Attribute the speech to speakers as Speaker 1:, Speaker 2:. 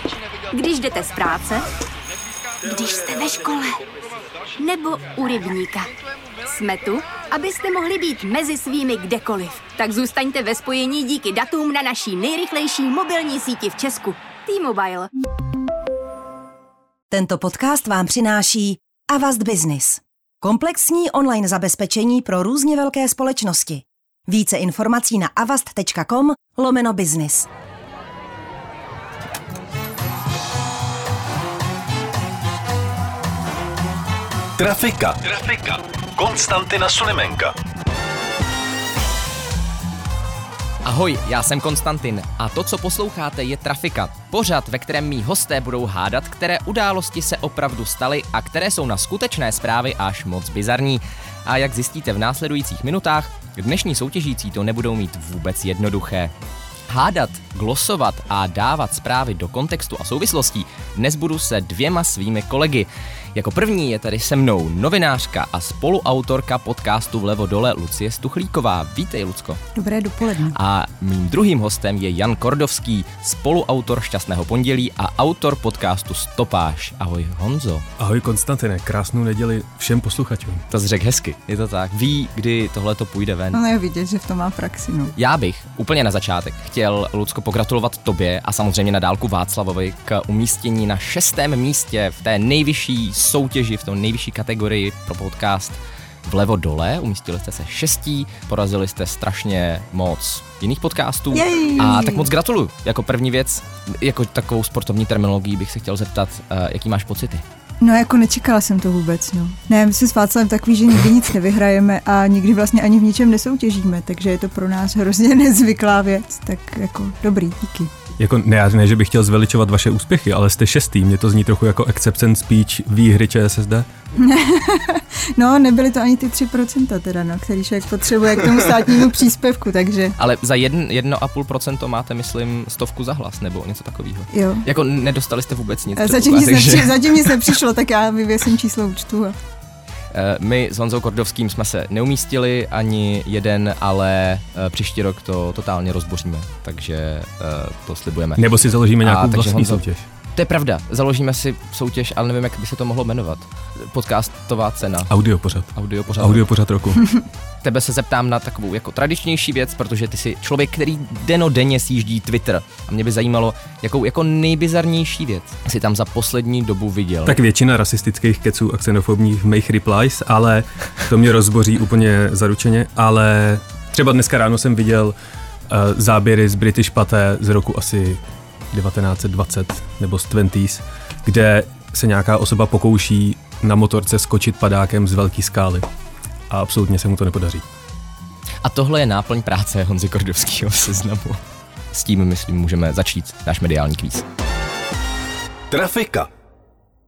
Speaker 1: když jdete z práce, když jste ve škole nebo u rybníka. Jsme tu, abyste mohli být mezi svými kdekoliv. Tak zůstaňte ve spojení díky datům na naší nejrychlejší mobilní síti v Česku. T-Mobile.
Speaker 2: Tento podcast vám přináší Avast Business. Komplexní online zabezpečení pro různě velké společnosti. Více informací na avast.com lomeno business.
Speaker 3: Trafika. Trafika. Konstantina Sulimenka.
Speaker 4: Ahoj, já jsem Konstantin a to, co posloucháte, je Trafika. Pořad, ve kterém mý hosté budou hádat, které události se opravdu staly a které jsou na skutečné zprávy až moc bizarní. A jak zjistíte v následujících minutách, dnešní soutěžící to nebudou mít vůbec jednoduché. Hádat, glosovat a dávat zprávy do kontextu a souvislostí dnes budu se dvěma svými kolegy. Jako první je tady se mnou novinářka a spoluautorka podcastu Vlevo dole Lucie Stuchlíková. Vítej, Lucko.
Speaker 5: Dobré dopoledne.
Speaker 4: A mým druhým hostem je Jan Kordovský, spoluautor Šťastného pondělí a autor podcastu Stopáš. Ahoj Honzo.
Speaker 6: Ahoj Konstantine, krásnou neděli všem posluchačům.
Speaker 4: To jsi řekl hezky, je to tak. Ví, kdy tohle to půjde ven.
Speaker 5: No je vidět, že v tom mám praxi. No.
Speaker 4: Já bych úplně na začátek chtěl, Lucko, pogratulovat tobě a samozřejmě na dálku Václavovi k umístění na šestém místě v té nejvyšší soutěži, v tom nejvyšší kategorii pro podcast vlevo dole, umístili jste se šestí, porazili jste strašně moc jiných podcastů.
Speaker 5: Jej.
Speaker 4: A tak moc gratuluju. Jako první věc, jako takovou sportovní terminologii bych se chtěl zeptat, eh, jaký máš pocity?
Speaker 5: No jako nečekala jsem to vůbec, no. Ne, my jsme s Václavem takový, že nikdy nic nevyhrajeme a nikdy vlastně ani v ničem nesoutěžíme, takže je to pro nás hrozně nezvyklá věc, tak jako dobrý, díky.
Speaker 6: Jako ne, já ne, že bych chtěl zveličovat vaše úspěchy, ale jste šestý, mě to zní trochu jako acceptance speech výhry ČSSD.
Speaker 5: No, nebyly to ani ty 3% teda, no, který člověk potřebuje k tomu státnímu příspěvku, takže
Speaker 4: Ale za jedn, 1,5% máte, myslím, stovku za hlas nebo něco takového.
Speaker 5: jo.
Speaker 4: Jako nedostali jste vůbec nic.
Speaker 5: A Eh, Zatím nic,
Speaker 4: předpokládám, takže-
Speaker 5: nepři, zatím nic nepřišlo, tak já vyvěsím číslo účtu. A...
Speaker 4: Eh, My s Honzou Kordovským jsme se neumístili ani jeden, ale eh, příští rok to totálně rozboříme, takže eh, to slibujeme.
Speaker 6: Nebo si založíme
Speaker 4: A,
Speaker 6: nějakou
Speaker 4: takže
Speaker 6: vlastní
Speaker 4: Honzo-
Speaker 6: soutěž.
Speaker 4: To je pravda, založíme si soutěž, ale nevím, jak by se to mohlo jmenovat. Podcastová cena.
Speaker 6: Audio pořad.
Speaker 4: Audio pořád.
Speaker 6: Audio pořad roku.
Speaker 4: Tebe se zeptám na takovou jako tradičnější věc, protože ty jsi člověk, který denodenně sjíždí Twitter. A mě by zajímalo, jakou jako nejbizarnější věc si tam za poslední dobu viděl.
Speaker 6: tak většina rasistických keců a xenofobních v mých replies, ale to mě rozboří úplně zaručeně, ale třeba dneska ráno jsem viděl uh, záběry z British Paté z roku asi 1920 nebo z 20s, kde se nějaká osoba pokouší na motorce skočit padákem z velké skály. A absolutně se mu to nepodaří.
Speaker 4: A tohle je náplň práce Honzy Kordovského seznamu. S tím, myslím, můžeme začít náš mediální kvíz.
Speaker 3: Trafika.